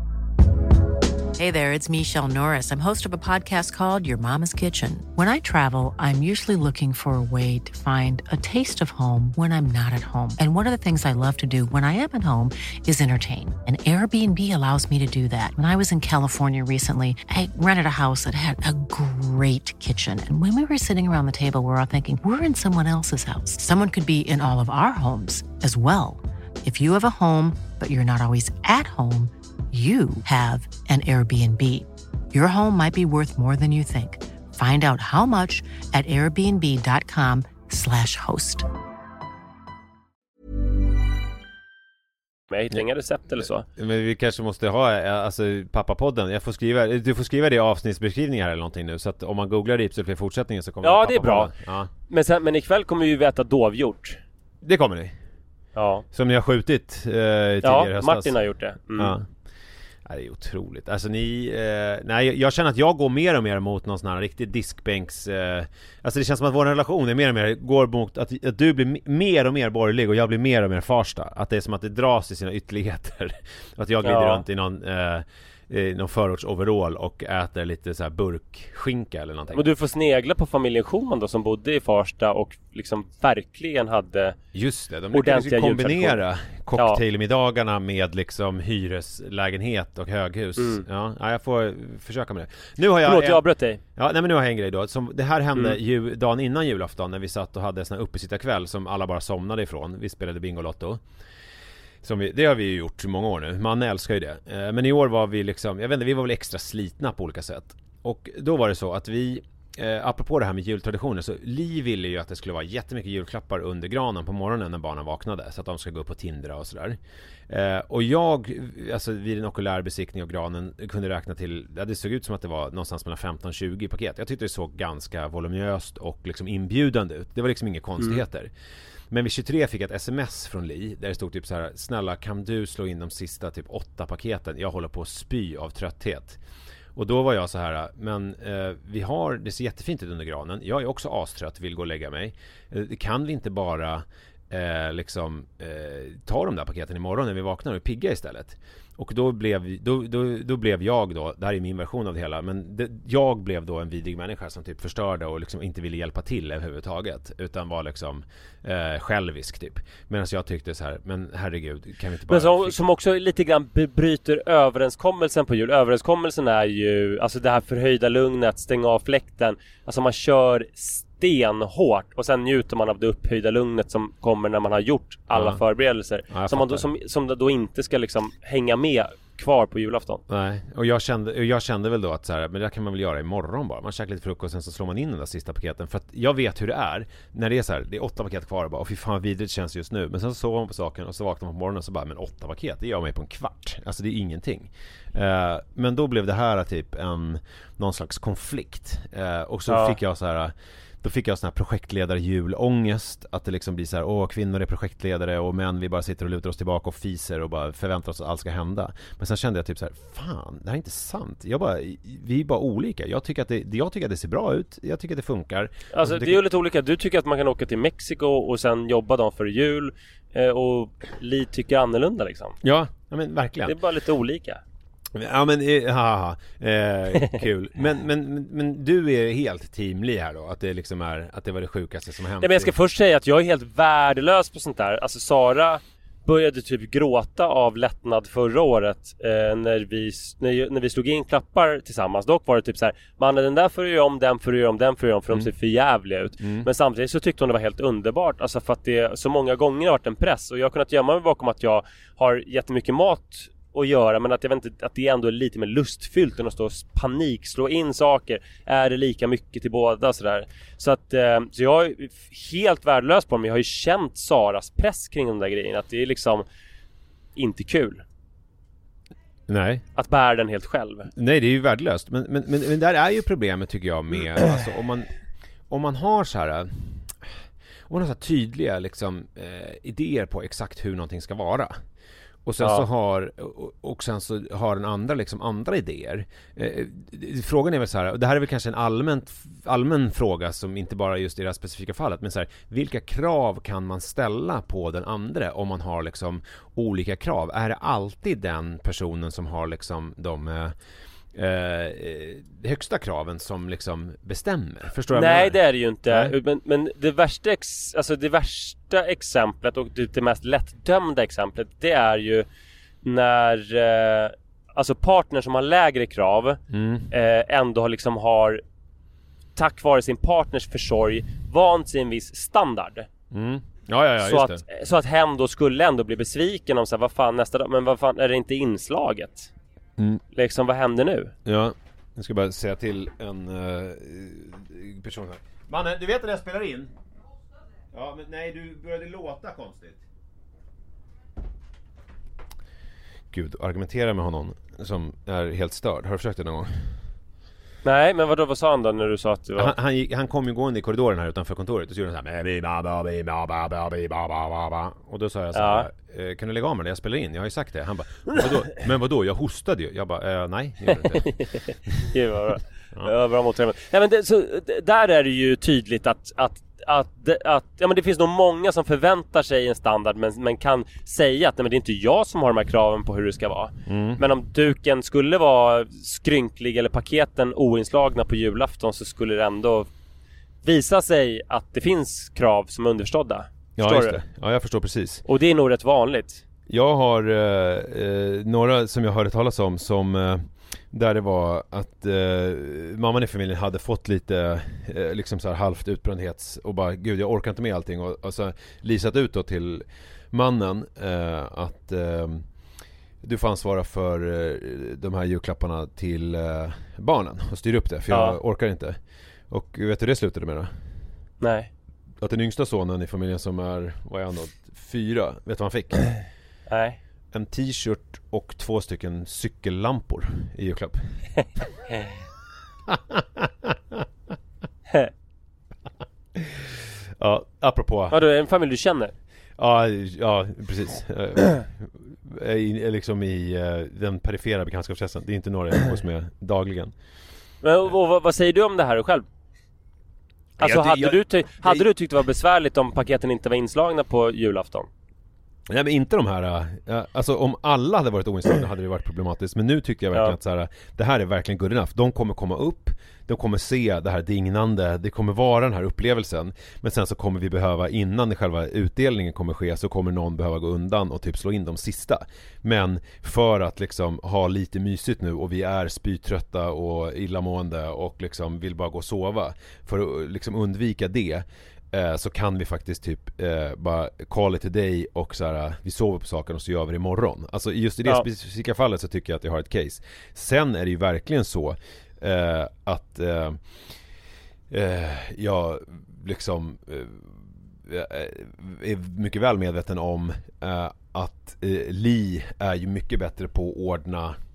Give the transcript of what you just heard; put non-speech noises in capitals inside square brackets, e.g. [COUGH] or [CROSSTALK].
Hey there, it's Michelle Norris. I'm host of a podcast called Your Mama's Kitchen. When I travel, I'm usually looking for a way to find a taste of home when I'm not at home. And one of the things I love to do when I am at home is entertain. And Airbnb allows me to do that. When I was in California recently, I rented a house that had a great kitchen. And when we were sitting around the table, we're all thinking, we're in someone else's house. Someone could be in all of our homes as well. If you have a home, but you're not always at home, you have an Airbnb. Your home might be worth more than you think. Find out how much at airbnb.com/slash host. Men jag hittar inga recept eller så. Men vi kanske måste ha, alltså pappapodden, jag får skriva, du får skriva det i avsnittsbeskrivningar eller någonting nu Så att om man googlar Ripsel för fortsättningen så kommer Ja, det är bra. Ja, Men, sen, men ikväll kommer vi ju veta dovhjort. det kommer ni Ja. Som ni har skjutit eh, tidigare Ja, i höstas Martin har gjort det. Mm. Ja. Ja, det är otroligt. Alltså ni, eh, nej jag känner att jag går mer och mer mot någon sån här riktig diskbänks... Eh, alltså det känns som att vår relation är mer och mer går mot att, att du blir mer och mer borgerlig och jag blir mer och mer Farsta. Att det är som att det dras i sina ytterligheter. [LAUGHS] att jag glider Ja. runt i någon, eh, någon förortsoverall och äter lite så här burkskinka eller någonting. Men du får snegla på familjen Schumann då som bodde i Farsta och liksom verkligen hade Just det, de lyckades ju kombinera cocktailmiddagarna med liksom hyreslägenhet och höghus. Mm. Ja, ja, jag får försöka med det. Nu har jag... Förlåt, en- jag avbröt dig. Ja, nej men nu har jag en grej då. Som, det här hände Mm. ju dagen innan julafton när vi satt och hade sån här uppesittarkväll som alla bara somnade ifrån. Vi spelade Bingolotto. Som vi, det har vi ju gjort i många år nu. Man älskar ju det. Eh, men i år var vi liksom, jag vet inte, vi var väl extra slitna på olika sätt. Och då var det så att vi Eh, apropå det här med jultraditioner så Li ville ju att det skulle vara jättemycket julklappar under granen på morgonen när barnen vaknade Så att de ska gå upp och tindra och sådär eh, Och jag, alltså vid en okulär besiktning av granen kunde räkna till ja, Det såg ut som att det var någonstans mellan 15-20 paket Jag tyckte det såg ganska voluminöst och liksom inbjudande ut Det var liksom inga konstigheter mm. Men vid 23 fick jag ett sms från Li Där det stod typ så här Snälla kan du slå in de sista typ åtta paketen? Jag håller på att spy av trötthet och då var jag så här, men eh, vi har, det ser jättefint ut under granen. Jag är också astrött, vill gå och lägga mig. Eh, kan vi inte bara eh, liksom eh, ta de där paketen imorgon när vi vaknar och är pigga istället? Och då blev, då, då, då blev jag då, det här är min version av det hela, men det, jag blev då en vidrig människa som typ förstörde och liksom inte ville hjälpa till överhuvudtaget. Utan var liksom eh, självisk typ. Medan jag tyckte så här, men herregud, kan vi inte bara... Men som, som också lite grann bryter överenskommelsen på jul. Överenskommelsen är ju, alltså det här förhöjda lugnet, stänga av fläkten. Alltså man kör stenhårt och sen njuter man av det upphöjda lugnet som kommer när man har gjort alla Ja. förberedelser. Ja, som, man då, som, som då inte ska liksom hänga med kvar på julafton. Nej, och jag kände, och jag kände väl då att så här, men det kan man väl göra imorgon bara. Man käkar lite frukost och sen så slår man in den där sista paketen. För att jag vet hur det är. När det är så här, det är åtta paket kvar och bara, åh fy fan vad vidrigt det känns just nu. Men sen så sover man på saken och så vaknar man på morgonen och så bara, men åtta paket, det gör man ju på en kvart. Alltså det är ingenting. Eh, men då blev det här typ en, någon slags konflikt. Eh, och så Ja. fick jag så här då fick jag sån här projektledar-julångest Att det liksom blir så här, åh kvinnor är projektledare och män vi bara sitter och lutar oss tillbaka och fiser och bara förväntar oss att allt ska hända Men sen kände jag typ så här, fan det här är inte sant Jag bara, vi är bara olika Jag tycker att det, jag tycker att det ser bra ut, jag tycker att det funkar Alltså det är ju lite olika. Du tycker att man kan åka till Mexiko och sen jobba dagen före jul. Eh, och Li tycker annorlunda liksom. Ja, ja men verkligen Det är bara lite olika. Ja men, eh, haha, eh, kul [LAUGHS] men, men, men, du är helt teamlig här då? Att det liksom är, att det var det sjukaste som hänt? Nej men jag ska först säga att jag är helt värdelös på sånt där. Alltså Sara började typ gråta av lättnad förra året eh, när, vi, när, när vi slog in klappar tillsammans. Dock var det typ så här, mannen den där får du göra om, den får du göra om, den får du göra om för de ser för jävliga ut. Men samtidigt så tyckte hon det var helt underbart. Alltså för att det så många gånger har varit en press och jag har kunnat gömma mig bakom att jag har jättemycket mat att göra men att jag vet inte att det ändå är lite mer lustfyllt än att stå och panik slå in saker. Är det lika mycket till båda sådär. Så att eh, så jag är helt värdelös på dem. Jag har ju känt Saras press kring de där grejerna. Att det är liksom inte kul. Nej Att bära den helt själv. Nej det är ju värdelöst men, men, men, men där är ju problemet tycker jag med [CLEARS THROAT] alltså, om man Om man har så här Om man har så här tydliga liksom eh, idéer på exakt hur någonting ska vara och sen Ja. så har och, sen så har den andra liksom andra idéer. Eh, frågan är väl så här, och det här är väl kanske en allmänt, allmän fråga som inte bara just i det här specifika fallet, men så här, vilka krav kan man ställa på den andra om man har liksom olika krav? Är det alltid den personen som har liksom de eh, eh, högsta kraven som liksom bestämmer. Förstår Nej jag det är det ju inte. Nej. Men, men det värsta ex, alltså det värsta exemplet och det, det mest lättdömda exemplet det är ju när eh, Alltså partner som har lägre krav Mm. eh, ändå har liksom har Tack vare sin partners försorg vant sig en viss standard. Mm. Ja, ja, ja, så, just det. att, så att hen då skulle ändå bli besviken om så här, vad fan nästa dag, men vad fan är det inte inslaget? Mm. Liksom vad händer nu? Ja, jag ska bara säga till en uh, person här. Mannen, du vet att jag spelar in? Ja, men nej, du började låta konstigt. Gud, argumentera med honom som är helt störd. Har du försökt det någon gång? Nej men vadå, vad sa han då när du sa att det var... Han, han, gick, han kom ju gående i korridoren här utanför kontoret och så gjorde han såhär. Och då sa jag såhär "Eh, Kan du lägga av med det? Jag spelar in, jag har ju sagt det Han bara vadå? Men vadå? Jag hostade ju Jag bara eh, nej, det gjorde inte [LAUGHS] Gud vad bra. Ja. bra mottagande. Nej men det, så, där är det ju tydligt att, att att, att ja, men det finns nog många som förväntar sig en standard men, men kan säga att nej, men det är inte jag som har de här kraven på hur det ska vara. Men om duken skulle vara skrynklig eller paketen oinslagna på julafton så skulle det ändå visa sig att det finns krav som är underförstådda. Ja Förstår du? ja jag förstår precis Och det är nog rätt vanligt. Jag har eh, eh, några som jag hörde talas om som eh, Där det var att eh, mamman i familjen hade fått lite eh, liksom så här halvt utbrändhets och bara gud jag orkar inte med allting och, och så lisat ut då till mannen eh, att eh, du får ansvara för eh, de här julklapparna till eh, barnen och styra upp det för jag Ja. orkar inte. Och vet du hur det slutade med då? Nej. Att den yngsta sonen i familjen som är, vad är han då? Fyra, vet du vad han fick? Nej. En t-shirt och två stycken cykellampor i julklapp. [LAUGHS] ja, apropå... Ja, du är en familj du känner? Ja, ja precis. Eh, i- liksom i eh, den perifera bekantskapskretsen. Det är inte några jag umgås med dagligen. Men, och, och, vad- säger du om det här själv? Alltså Jag hade, jag- du, ty- hade jag- du tyckt det var besvärligt om paketen inte var inslagna på julafton? Nej men inte de här, äh, alltså om alla hade varit oinslagna hade det varit problematiskt Men nu tycker jag verkligen Ja. att så här, det här är verkligen good enough De kommer komma upp, de kommer se det här dignande, det kommer vara den här upplevelsen Men sen så kommer vi behöva, innan själva utdelningen kommer ske så kommer någon behöva gå undan och typ slå in de sista Men för att liksom ha lite mysigt nu och vi är spytrötta och illamående och liksom vill bara gå och sova För att liksom undvika det eh, så kan vi faktiskt typ eh, bara call it a day och så här, vi sover på saken och så gör vi det imorgon. Alltså just i det Ja. specifika fallet så tycker jag att jag har ett case. Sen är det ju verkligen så eh, att eh, eh, jag liksom är mycket väl medveten om att Li är ju mycket bättre på att ordna